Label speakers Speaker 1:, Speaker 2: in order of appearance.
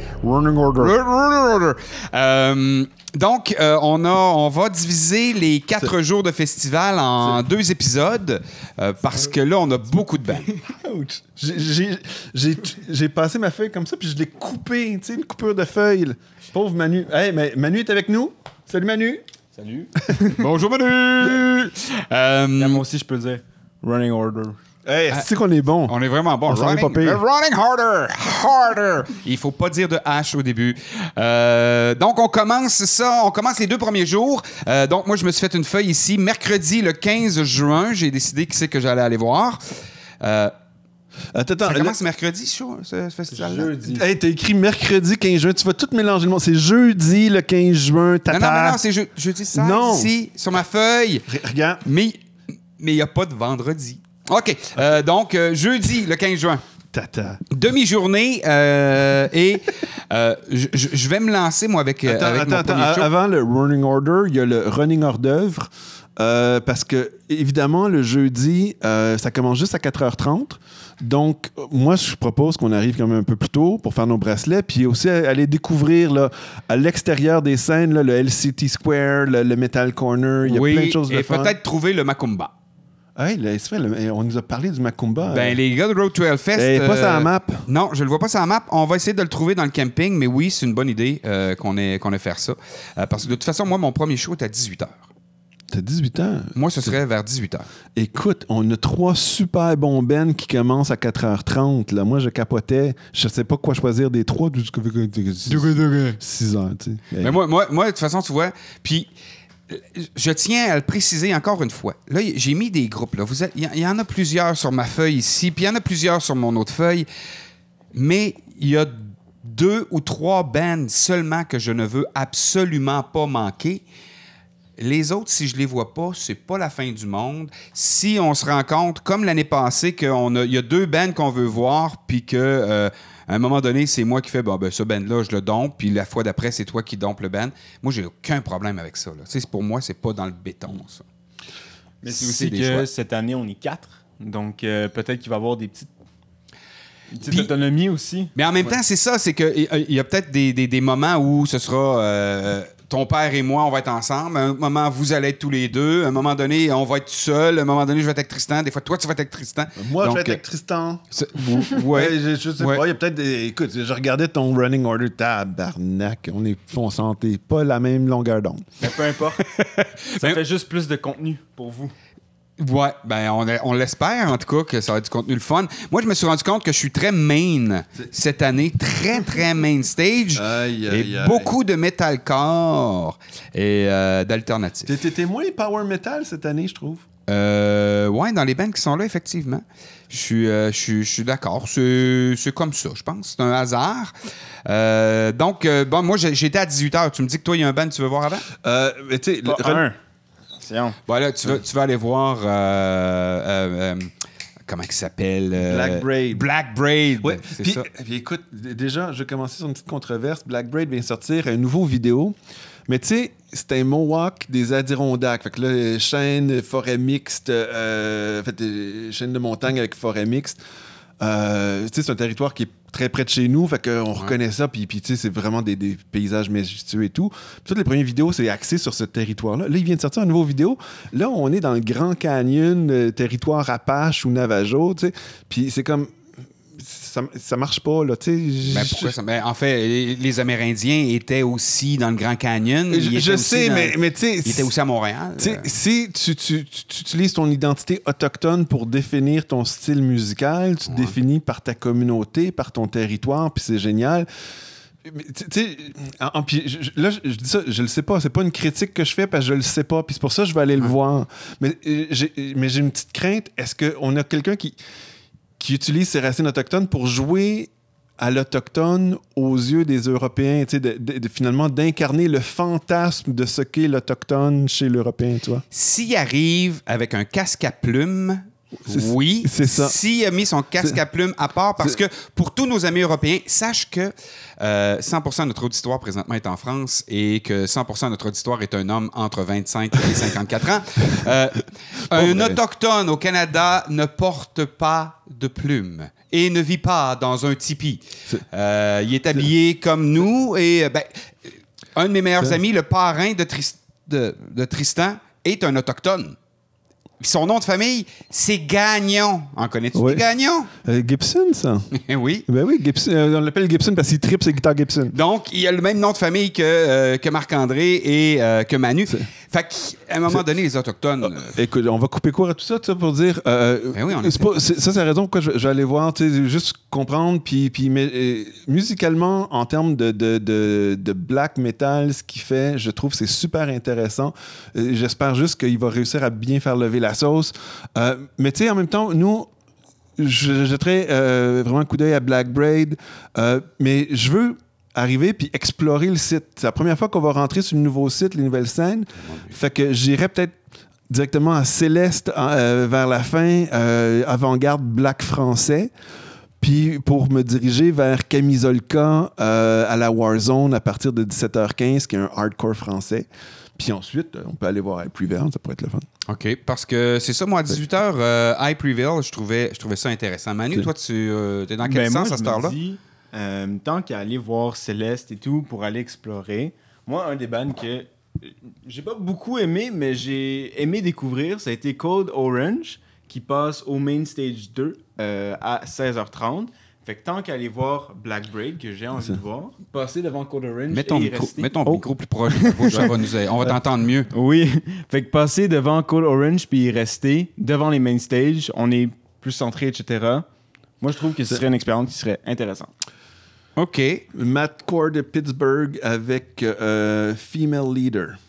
Speaker 1: Running order.
Speaker 2: Euh, donc, euh, on, a, on va diviser les quatre jours de festival en deux épisodes euh, parce que là, on a beaucoup de bands.
Speaker 1: Ouch. J'ai- J'ai j'ai- j'ai passé ma feuille comme ça, puis je l'ai coupée, tu sais, une coupure de feuille. là. Pauvre Manu. Hey, mais Manu est avec nous. Salut Manu.
Speaker 3: Salut.
Speaker 2: Bonjour, Manu! Euh,
Speaker 3: Moi aussi, je peux dire running order.
Speaker 1: Hey, c'est qu'on est bon.
Speaker 2: on est vraiment bon.
Speaker 1: On
Speaker 2: running,
Speaker 1: pas pire.
Speaker 2: running harder, harder. Il faut pas dire de H au début. Euh, donc, on commence ça. On commence les deux premiers jours. Euh, donc, moi, je me suis fait une feuille ici. Mercredi, le 15 juin, j'ai décidé qui c'est que j'allais aller voir. Euh,
Speaker 1: Attends, attends.
Speaker 2: ça
Speaker 1: là-
Speaker 2: commence mercredi, ce, ce festival
Speaker 3: Jeudi.
Speaker 1: Hey, t'as écrit mercredi 15 juin. Tu vas tout mélanger le monde. C'est jeudi le 15 juin.
Speaker 2: Non,
Speaker 1: Tata.
Speaker 2: non, mais non, c'est je, jeudi 16
Speaker 1: Non.
Speaker 2: ici, sur ma feuille.
Speaker 1: R- Regarde.
Speaker 2: Mais mais il n'y a pas de vendredi. OK. euh, donc, euh, jeudi, le 15 juin.
Speaker 1: Tata.
Speaker 2: Demi-journée euh, et je, vais me lancer, moi, avec,
Speaker 1: Attends,
Speaker 2: avec mon
Speaker 1: attends,
Speaker 2: premier
Speaker 1: attends.
Speaker 2: show.
Speaker 1: Avant le running order, il y a le running hors d'œuvre. Euh, parce que, évidemment, le jeudi, euh, ça commence juste à 4h30. Donc, moi, je propose qu'on arrive quand même un peu plus tôt pour faire nos bracelets, puis aussi aller découvrir là, à l'extérieur des scènes là, le LCT Square, le, le Metal Corner. Il y a plein de choses de
Speaker 2: et
Speaker 1: fun.
Speaker 2: peut-être trouver le Macumba.
Speaker 1: Hey, le- c'est vrai, le- on nous a parlé du Macumba.
Speaker 2: Ben, les gars de Road to Hellfest...
Speaker 1: Eh, pas
Speaker 2: euh,
Speaker 1: sur la map.
Speaker 2: Non, je le vois pas sur la map. On va essayer de le trouver dans le camping, mais oui, c'est une bonne idée euh, qu'on ait, qu'on ait faire ça. Euh, parce que de toute façon, moi, mon premier show est à 18h.
Speaker 1: T'as 18 ans.
Speaker 2: Moi, ce serait vers 18h.
Speaker 1: Écoute, on a trois super bons bands qui commencent à 4h30. Là. Moi, je capotais. Je sais pas quoi choisir des trois. 6 heures, tu sais.
Speaker 2: Mais moi, moi, moi, de toute façon, tu vois, puis euh, je tiens à le préciser encore une fois. Là, j'ai mis des groupes. Là. Vous êtes- Il y, il y en a plusieurs sur ma feuille ici, puis il y en a plusieurs sur mon autre feuille. Mais il y a deux ou trois bands seulement que je ne veux absolument pas manquer. Les autres, si je les vois pas, c'est pas la fin du monde. Si on se rend compte, comme l'année passée, qu'il y a deux bands qu'on veut voir, puis que euh, à un moment donné, c'est moi qui fais bon, ben, ce band-là, je le dompe, puis la fois d'après, c'est toi qui dompes le band. Moi, j'ai aucun problème avec ça. là. Pour moi, c'est pas dans le béton, ça.
Speaker 3: Mais c'est aussi que
Speaker 2: choix.
Speaker 3: cette année, on est quatre. Donc, euh, peut-être qu'il va y avoir des petites.
Speaker 2: Puis-
Speaker 3: autonomie aussi.
Speaker 2: Mais en même temps, c'est ça, c'est qu'il il y a peut-être des, des- des moments où ce sera euh, ton père et moi, on va être ensemble. Un moment, vous allez être tous les deux. Un moment donné, on va être tout seul. Un moment donné, je vais être avec Tristan. Des fois, toi, tu vas être avec Tristan.
Speaker 1: Moi,
Speaker 2: Donc,
Speaker 1: je vais être avec Tristan.
Speaker 2: ouais.
Speaker 1: Je, je sais
Speaker 2: Ouais.
Speaker 1: pas. Il y a peut-être des. Écoute, je regardais ton running order. Tabarnak. On est on sentait pas la même longueur d'onde.
Speaker 3: Mais peu importe. ça
Speaker 2: Ben-
Speaker 3: fait juste plus de contenu pour vous.
Speaker 2: Ouais, ben on, on l'espère en tout cas que ça va être du contenu le fun. Moi, je me suis rendu compte que je suis très main cette année, très très main stage
Speaker 1: Aïe,
Speaker 2: et
Speaker 1: aïe, aïe.
Speaker 2: beaucoup de metalcore et euh, d'alternatifs.
Speaker 1: T'es- T'étais moins power metal cette année, je trouve.
Speaker 2: Euh, ouais, dans les bands qui sont là, effectivement. Je suis, euh, je suis, je suis d'accord. C'est c'est comme ça, je pense. C'est un hasard. Euh, donc, euh, bon, moi, j'ai- j'étais à 18h. Tu me dis que toi, il y a un band que tu veux voir avant?
Speaker 1: Euh, mais tu sais, le-
Speaker 3: Pas un. C'est un.
Speaker 2: Bon, là, tu vas, tu vas aller voir. euh, euh, euh, comment il s'appelle? euh,
Speaker 1: Black Braid.
Speaker 2: Black Braid.
Speaker 1: Ouais,
Speaker 2: c'est
Speaker 1: puis,
Speaker 2: ça.
Speaker 1: puis écoute, déjà, je vais commencer sur une petite controverse. Black Braid vient sortir un nouveau vidéo. Mais tu sais, c'est un Mohawk des Adirondacks. Fait que là, chaîne, forêt mixte, euh, fait, chaîne de montagne avec forêt mixte. Euh, c'est un territoire qui est très près de chez nous. Fait qu'on reconnaît ça. Puis, puis c'est vraiment des, des paysages majestueux et tout. Puis toutes les premières vidéos, c'est axé sur ce territoire-là. Là, il vient de sortir un nouveau vidéo. Là, on est dans le Grand Canyon, euh, territoire Apache ou Navajo, tu sais. Puis c'est comme ça, ça marche pas, là, tu sais.
Speaker 2: Ben, pourquoi ça? Ben, en fait, les, les Amérindiens étaient aussi dans le Grand Canyon.
Speaker 1: Je, sais,
Speaker 2: dans-
Speaker 1: mais, mais tu sais.
Speaker 2: Ils étaient aussi à Montréal.
Speaker 1: tu sais, si tu, tu- tu- tu utilises ton identité autochtone pour définir ton style musical, tu te définis par ta communauté, par ton territoire, puis c'est génial. Mais Tu sais, là, je, je dis ça, je le sais pas. C'est pas une critique que je fais parce que je le sais pas. Puis c'est pour ça que je vais aller le voir. Mais euh, j'ai mais j'ai une petite crainte. Est-ce qu'on a quelqu'un qui, qui utilise ses racines autochtones pour jouer à l'autochtone aux yeux des Européens, de, finalement d'incarner le fantasme de ce qu'est l'autochtone chez l'Européen, tu vois?
Speaker 2: S'il arrive avec un casque à plumes, oui.
Speaker 1: c'est ça.
Speaker 2: S'il a mis son casque à plumes à part, parce que pour tous nos amis européens, sache que euh, 100% de notre auditoire présentement est en France et que 100% de notre auditoire est un homme entre 25 et 54 ans. Euh, un
Speaker 1: vrai.
Speaker 2: autochtone au Canada ne porte pas de plumes et ne vit pas dans un tipi. Euh, il est habillé comme nous et euh, ben, un de mes meilleurs amis, le parrain de, Tris- de- de Tristan, est un autochtone. Son nom de famille, c'est Gagnon. En connais-tu
Speaker 1: Oui.
Speaker 2: des Gagnons?
Speaker 1: Euh, Gibson, ça?
Speaker 2: oui.
Speaker 1: Ben oui, Gibson, euh, on l'appelle Gibson parce qu'il tripe ses guitares Gibson.
Speaker 2: Donc, il a le même nom de famille que, euh, que Marc-André et que Manu. Fait qu'à un moment donné, les Autochtones... euh,
Speaker 1: Écoute, on va couper court à tout ça, pour dire.
Speaker 2: Ben oui, on
Speaker 1: pas- ça, c'est la raison pourquoi je, je vais aller voir, tu sais, juste comprendre. Puis, puis mais, musicalement, en termes de, de, de, de black metal, ce qu'il fait, je trouve c'est super intéressant. J'espère juste qu'il va réussir à bien faire lever la Euh, mais tu sais, en même temps, nous, je jetterai euh, vraiment un coup d'œil à Black Braid, euh, mais je veux arriver puis explorer le site. C'est la première fois qu'on va rentrer sur le nouveau site, les nouvelles scènes. Fait que j'irai peut-être directement à Céleste vers la fin, avant-garde black français. Puis pour me diriger vers Camisolka à la Warzone à partir de 17h15, qui est un hardcore français. Puis ensuite, euh, on peut aller voir High Prevail, ça pourrait être le fun.
Speaker 2: OK, parce que c'est ça, moi, à 18h, euh, je trouvais, je trouvais ça intéressant. Manu, toi, tu es dans quel
Speaker 3: Ben, moi,
Speaker 2: sens à
Speaker 3: je
Speaker 2: cette heure-là?
Speaker 3: euh, tant qu'à aller voir Céleste et tout pour aller explorer, moi, un des bands que euh, j'ai pas beaucoup aimé, mais j'ai aimé découvrir, ça a été Code Orange qui passe au Main Stage 2 euh, à 16h30. Fait que tant qu'à aller voir Black Braid, que j'ai envie de voir, passer devant Code Orange
Speaker 2: Mets ton,
Speaker 3: et y
Speaker 2: micro,
Speaker 3: rester.
Speaker 2: mets ton
Speaker 3: Oh.
Speaker 2: micro plus proche de ta bouche, ça va nous aider. On va t'entendre mieux.
Speaker 3: Oui, fait que passer devant Code Orange puis y rester devant les main stage, on est plus centré, etc. Moi, je trouve que ce serait une expérience qui serait intéressante.
Speaker 2: OK.
Speaker 1: Matt Core de Pittsburgh avec euh, Female Leader.